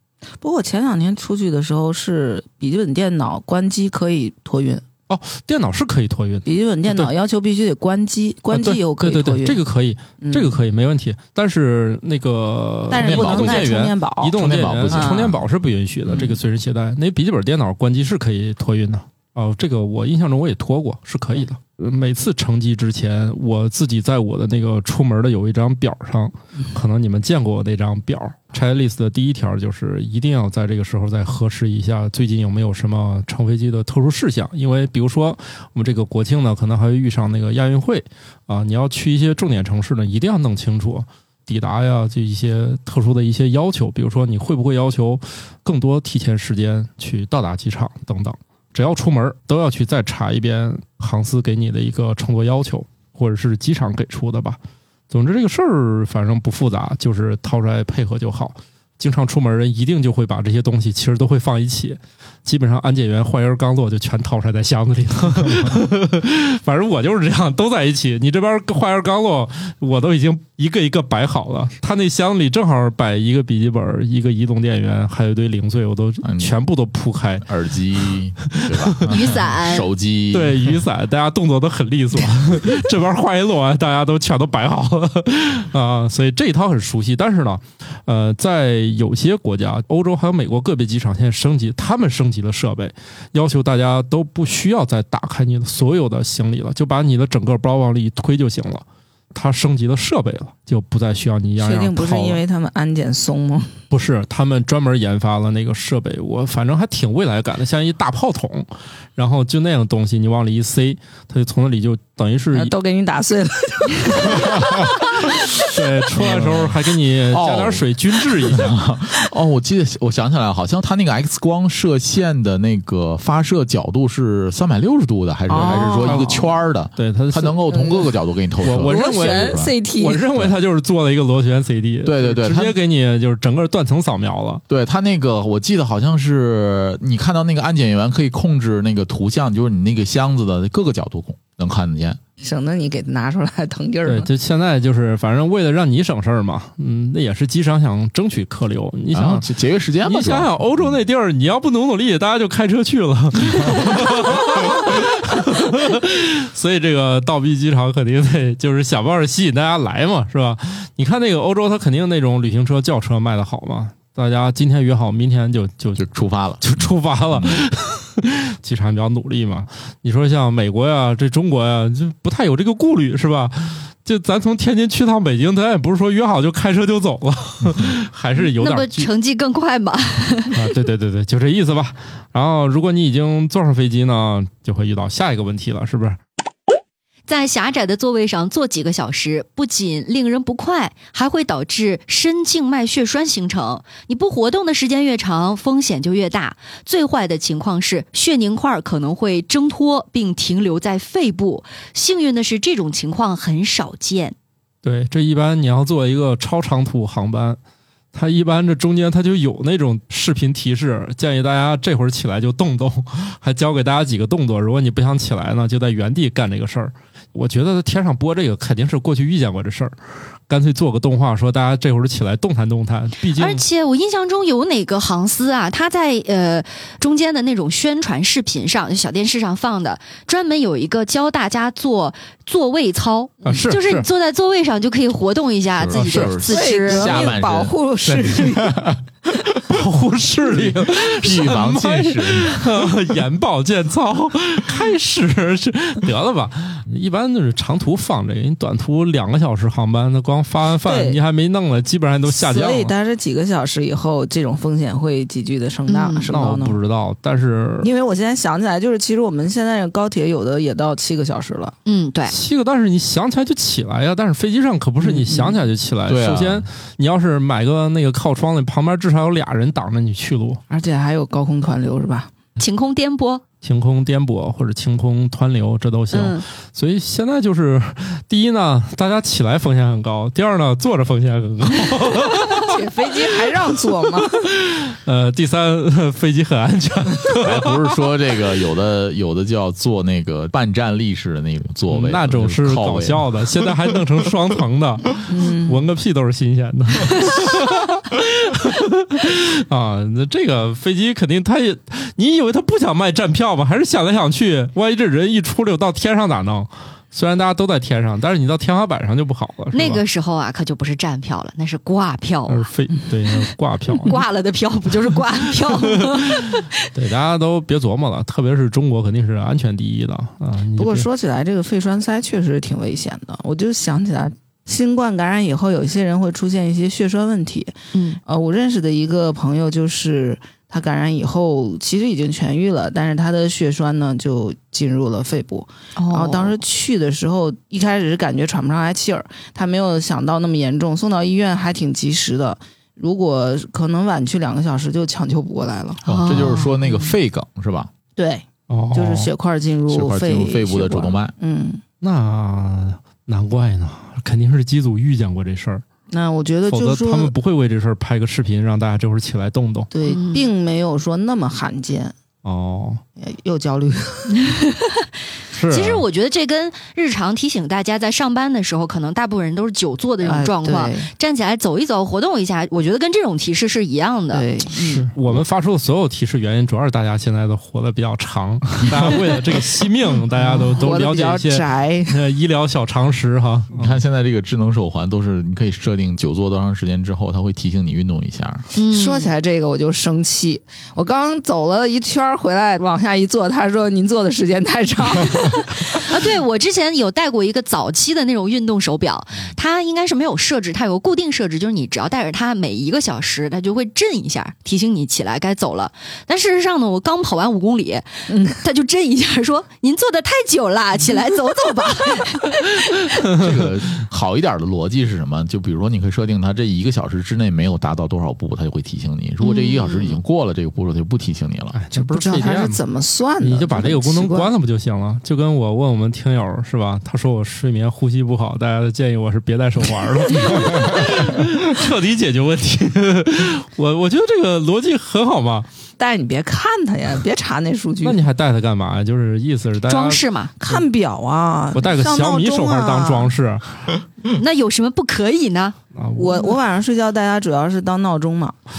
不过我前两天出去的时候是笔记本电脑关机可以托运，哦，电脑是可以托运的，笔记本电脑要求必须得关机，关机以后可以啊对托对运。对，这个可以，嗯这个可以，没问题。但是那个但是不电脑能移动带电充源电宝移。动充电电宝不源、啊行充电宝是不允许的，嗯这个随身携带。那笔记本电脑关机是可以托运的。哦，这个我印象中我也托过，是可以的。呃每次乘机之前，我自己在我的那个出门的有一张表上，可能你们见过我那张表。checklist 的第一条就是一定要在这个时候再核实一下最近有没有什么乘飞机的特殊事项，因为比如说我们这个国庆呢，可能还会遇上那个亚运会啊，你要去一些重点城市呢，一定要弄清楚抵达呀，这一些特殊的一些要求，比如说你会不会要求更多提前时间去到达机场等等。只要出门儿都要去再查一遍航司给你的一个乘坐要求，或者是机场给出的吧。总之这个事儿反正不复杂，就是掏出来配合就好。经常出门儿人一定就会把这些东西其实都会放一起，基本上安检员换人刚落就全掏出来在箱子里了。 反正我就是这样，都在一起。你这边换人刚落，我都已经一个一个摆好了。他那箱里正好摆一个笔记本、一个移动电源，还有一堆零碎，我都嗯全部都铺开。耳机对吧？雨啊伞、手机对雨伞，大家动作都很利索。 这边话一落完，大家都全都摆好了 啊，所以这一套很熟悉。但是呢，呃，在有些国家，欧洲还有美国个别机场现在升级，他们升级了设备，要求大家都不需要再打开你的所有的行李了，就把你的整个包往里一推就行了。它升级了设备了，就不再需要你样确样定不是掏了因为他们安检松吗？不是，他们专门研发了那个设备，我反正还挺未来感的，像一大炮筒，然后就那样东西，你往里一塞，它就从那里就等于是呃都给你打碎了。对哎出来的时候还给你加点 水均质一下，哦，我记得我想起来了，好像它那个 X 光射线的那个发射角度是三百六十度的，还是、哦还是说一个圈儿的？对它它能够从各个角度给你透射。哦我我认为是吧 CT，我认为它就是做了一个螺旋 CD，对对对直它接给你就是整个断层扫描了。对它那个，我记得好像是你看到那个安检员可以控制那个图像，就是你那个箱子的各个角度控能看得见。省得你给拿出来腾劲儿对，嘛。就现在就是反正为了让你省事儿嘛，嗯，那也是机场想争取客流，你想啊想节节约时间嘛？你主要哎想想，欧洲那地儿，你要不努努力，大家就开车去了。所以这个倒闭机场肯定得就是想办法吸引大家来嘛，是吧？你看那个欧洲，它肯定那种旅行车、轿车卖的好嘛，大家今天约好，明天就就就出发了。就出发了。 机场比较努力嘛，你说像美国呀，这中国呀，就不太有这个顾虑是吧？就咱从天津去趟北京，咱也不是说约好就开车就走了， 还是有那点不距离成绩更快吗？啊，对对对对，就这意思吧。然后，如果你已经坐上飞机呢，就会遇到下一个问题了，是不是？在狭窄的座位上坐几个小时，不仅令人不快，还会导致深静脉血栓形成。你不活动的时间越长，风险就越大。最坏的情况是血凝块可能会挣脱并停留在肺部。幸运的是，这种情况很少见。对，这一般你要坐一个超长途航班，它一般这中间它就有那种视频提示，建议大家这会儿起来就动动，还教给大家几个动作。如果你不想起来呢，就在原地干这个事儿。我觉得天上播这个肯定是过去遇见过这事儿，干脆做个动画，说大家这会儿起来动弹动弹。毕竟而且我印象中有哪个航司啊，他在呃中间的那种宣传视频上，就小电视上放的，专门有一个教大家做座位操。啊，是 就是你坐在座位上就可以活动一下是自己是的四最肢。革下半命身保护视力，保护视力，预防近视， 眼保健操开始是得了吧？一般就是长途放这个，你短途两个小时航班，那光发完饭对你还没弄呢，基本上都下降所以了。但是几个小时以后，这种风险会急剧的升大嗯升那我高呢。不知道，但是因为我现在想起来，就是其实我们现在高铁有的也到七个小时了，嗯，对。七个，但是你想起来就起来呀。但是飞机上可不是你想起来就起来。对啊首先，你要是买个那个靠窗的，旁边至少有俩人挡着你去路，而且还有高空湍流，是 吧？晴空颠簸，晴空颠簸或者晴空湍流，这都行。嗯，所以现在就是，第一呢，大家起来风险很高；第二呢，坐着风险很高。且飞机还让坐吗？呃，第三， 飞机很安全， 还不是说这个有的有的就要坐那个半站立式的那种座位，嗯那种就是靠搞位笑的，现在还弄成双 层的，嗯闻个屁都是新鲜的。 啊，那这个飞机肯定他也，你以为他不想卖站票吗？还是想来想去，万一这人一出溜到天上咋弄？虽然大家都在天上，但是你到天花板上就不好了。是吧那个时候啊，可就不是站票了，那是挂票那是啊。飞对那是 挂票， 挂了的票不就是挂票吗？对大家都别琢磨了，特别是中国肯定是安全第一的啊。你不过别说起来，这个肺栓塞确实挺危险的。我就想起来，新冠感染以后，有一些人会出现一些血栓问题。嗯，呃，我认识的一个朋友就是他感染以后，其实已经痊愈了，但是他的血栓呢就进入了肺部。然哦后哦当时去的时候，一开始是感觉喘不上来气儿，他没有想到那么严重，送到医院还挺及时的。如果可能晚去两个小时，就抢救不过来了。哦这就是说那个肺梗是吧？对，哦，就是血块进入血块进入肺肺部的血主管动脉。嗯，那难怪呢，肯定是机组遇见过这事儿。那我觉得否就是则他们说，不会为这事儿拍个视频让大家这会儿起来动动。对嗯，并没有说那么罕见，哦，呃又焦虑。是啊。其实我觉得这跟日常提醒大家在上班的时候，可能大部分人都是久坐的这种哎状况，对站起来走一走，活动一下，我觉得跟这种提示是一样的。对，嗯是我们发出的所有提示原因，主要是大家现在都活得比较 长，大家为了这个惜命，大家都都嗯活得了比解较嗯一些宅，呃医疗小常识哈。你看现在这个智能手环都是你可以设定久坐多长时间之后，它会提醒你运动一 下。嗯说起来这个我就生气。我刚走了一圈儿回来，往下一坐，他说您坐的时间太长。啊，对我之前有戴过一个早期的那种运动手表，嗯它应该是没有设置，它有个固定设置，就是你只要戴着它，每一个小时它就会震一下，提醒你起来该走了。但事实上呢，我刚跑完五公里，嗯 它就震一下说：“您坐的太久了，起来走走吧。这个好一点的逻辑是什么？就比如说，你可以设定它这一个小时之内没有达到多少步，它就会提醒你。如果这一个小时已经过了这个步骤，它就不提醒你了。哎，这 不不知是道费他电是吗？怎么算的，你就把这个功很能奇怪关了不就行了？就跟我问我们听友是吧？他说我睡眠呼吸不好，大家的建议我是别戴手环了， 彻底解决问题。我我觉得这个逻辑很好嘛。但你别看它呀，别查那数据那，你还带它干嘛呀？就是意思是大”家装饰嘛，看表啊。我带个上小米闹手钟环当啊装饰啊！嗯嗯那有什么不可以呢？我我晚上睡觉，大家主要是当闹钟嘛。